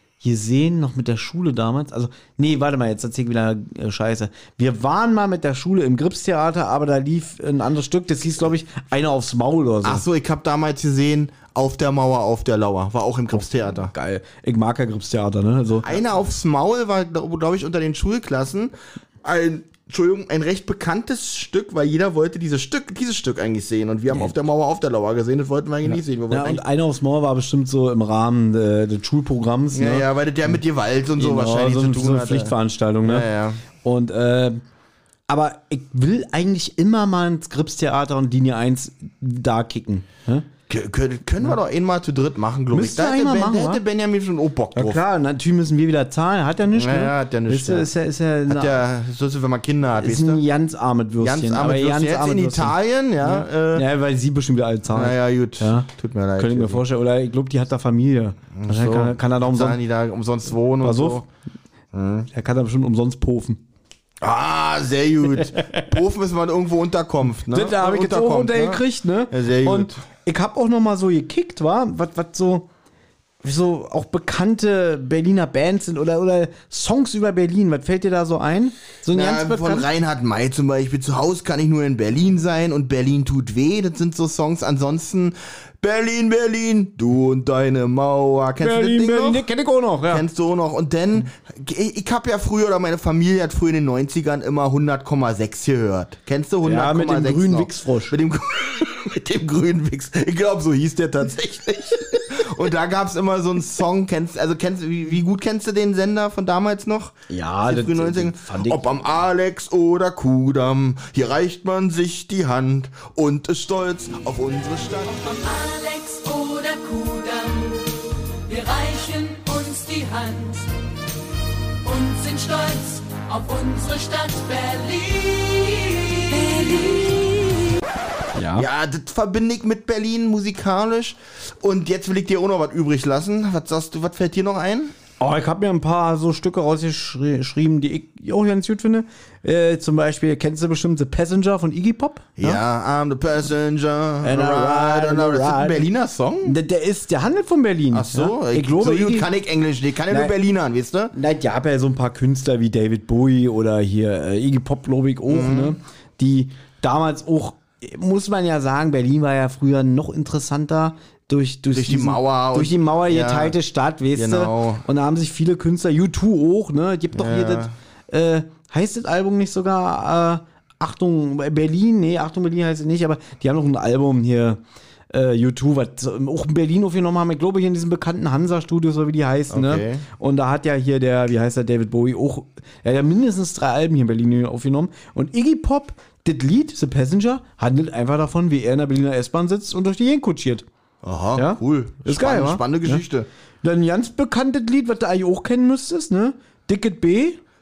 gesehen, noch mit der Schule damals. Also, nee, warte mal, jetzt erzähl ich wieder äh, Scheiße. Wir waren mal mit der Schule im Gripstheater, aber da lief ein anderes Stück, das hieß, glaube ich, einer aufs Maul oder so. Ach so, ich habe damals gesehen, auf der Mauer, auf der Lauer. War auch im Grips-Theater. geil. Ich mag ja Gripstheater, ne? Also, Einer aufs Maul war, glaube ich, unter den Schulklassen ein, Entschuldigung, ein recht bekanntes Stück, weil jeder wollte dieses Stück, dieses Stück eigentlich sehen. Und wir haben auf der Mauer, auf der Lauer gesehen, das wollten wir eigentlich nicht sehen. Wir wollten ja, und eigentlich- einer aufs Maul war bestimmt so im Rahmen äh, des Schulprogramms. ja, ne? ja, weil das ja mit Gewalt und so Genau, wahrscheinlich so, zu eine- tun so eine hatte. Pflichtveranstaltung, ne? Ja, ja. Und äh, aber ich will eigentlich immer mal ins Gripstheater und Linie 1 da kicken. Ne? K- Können, können wir doch einmal zu dritt machen, glaube ich. Müsst ihr Da hätte, einmal ben, machen, da wa? hätte Benjamin schon auch Bock drauf. klar, natürlich müssen wir wieder zahlen. Hat ja nichts, Ja, ja, hat ja Ist nichts, ja, ja. ist ja, ist ja, Hat eine, ja, so ist es, wenn man Kinder hat, ist weißt du? ein ganz armes Würstchen. Ganz arme aber Würstchen. ganz Jetzt armes in Würstchen. Italien, ja. Äh, Ja, weil sie bestimmt wieder alle zahlen. Naja, gut. Ja. Tut mir leid. Könnte ich mir vorstellen. Oder ich glaube, die hat da Familie. Wahrscheinlich So. kann, kann er da Sagen umsonst, die da umsonst wohnen und also, so. er kann da bestimmt umsonst pofen. Ah, sehr gut. Pofen ist mal irgendwo Unterkunft, ne? Das da habe ich jetzt auch Unterkunft, ne? runtergekriegt, ne? Ja, sehr gut. Und ich habe auch noch mal so gekickt, war, was was so so auch bekannte Berliner Bands sind oder oder Songs über Berlin. Was fällt dir da so ein? So ein ganz Ja, Äh, von bekannt- Reinhard May zum Beispiel. Zu Hause kann ich nur in Berlin sein und Berlin tut weh. Das sind so Songs. Ansonsten Berlin, Berlin, du und deine Mauer. Kennst du das Ding noch? kenne ich auch noch, ja. Kennst du auch noch. Und dann, ich, ich habe ja früher, oder meine Familie hat früher in den 90ern immer 100,6 gehört. Kennst du 100,6 Ja, mit dem grünen noch? Wichsfrosch. Mit dem, grü- mit dem grünen Wichs. Ich glaube, so hieß der tatsächlich. Und da gab's immer so einen Song, kennst also kennst wie, wie gut kennst du den Sender von damals noch? Ja, Die das- frühen das 90er? fand ich- Ob am Alex oder Kudam, hier reicht man sich die Hand und ist stolz auf unsere Stadt. Alex oder Kudam, wir reichen uns die Hand und sind stolz auf unsere Stadt Berlin. ja. Ja, das verbinde ich mit Berlin musikalisch. Und jetzt will ich dir auch noch was übrig lassen. Was sagst du, was fällt dir noch ein? Oh, ich habe mir ein paar so Stücke rausgeschrieben, die ich auch ganz gut finde. Äh, zum Beispiel, kennst du bestimmt The Passenger von Iggy Pop? Ja, I'm the passenger. And I ride, and I Ist das ein ride. Berliner Song? Der, der ist, der handelt von Berlin. Hm. Ach so, ja? ich, glaube, so gut Iggy- kann ich Englisch nicht. Kann ja nur Nein. Berlinern, weißt du? Na, ich habe ja so ein paar Künstler wie David Bowie oder hier äh, Iggy Pop, glaube ich, auch, Mhm. ne? Die damals auch, muss man ja sagen, Berlin war ja früher noch interessanter durch, durch, Durch die Mauer Durch und- die Mauer ja. geteilte Stadt, weißt Genau. du? Und da haben sich viele Künstler, U2 auch, ne? Gibt doch hier Ja. das, äh, heißt das Album nicht sogar, äh, Achtung, Berlin? Nee, Achtung, Berlin heißt es nicht, aber die haben noch ein Album hier. äh, U2, was ähm, auch in Berlin aufgenommen haben. Ich glaube, hier in diesen bekannten Hansa-Studios, so wie die heißen. Okay. Ne? Und da hat ja hier der, wie heißt der, David Bowie auch, er hat ja mindestens drei Alben hier in Berlin aufgenommen. Und Iggy Pop, das Lied, The Passenger, handelt einfach davon, wie er in der Berliner S-Bahn sitzt und durch die Gegend kutschiert. Aha, Ja? cool. Ist geil, wa? Spannende Geschichte. Dann ein ganz bekanntes Lied, was du eigentlich auch kennen müsstest, ne? Dicket B.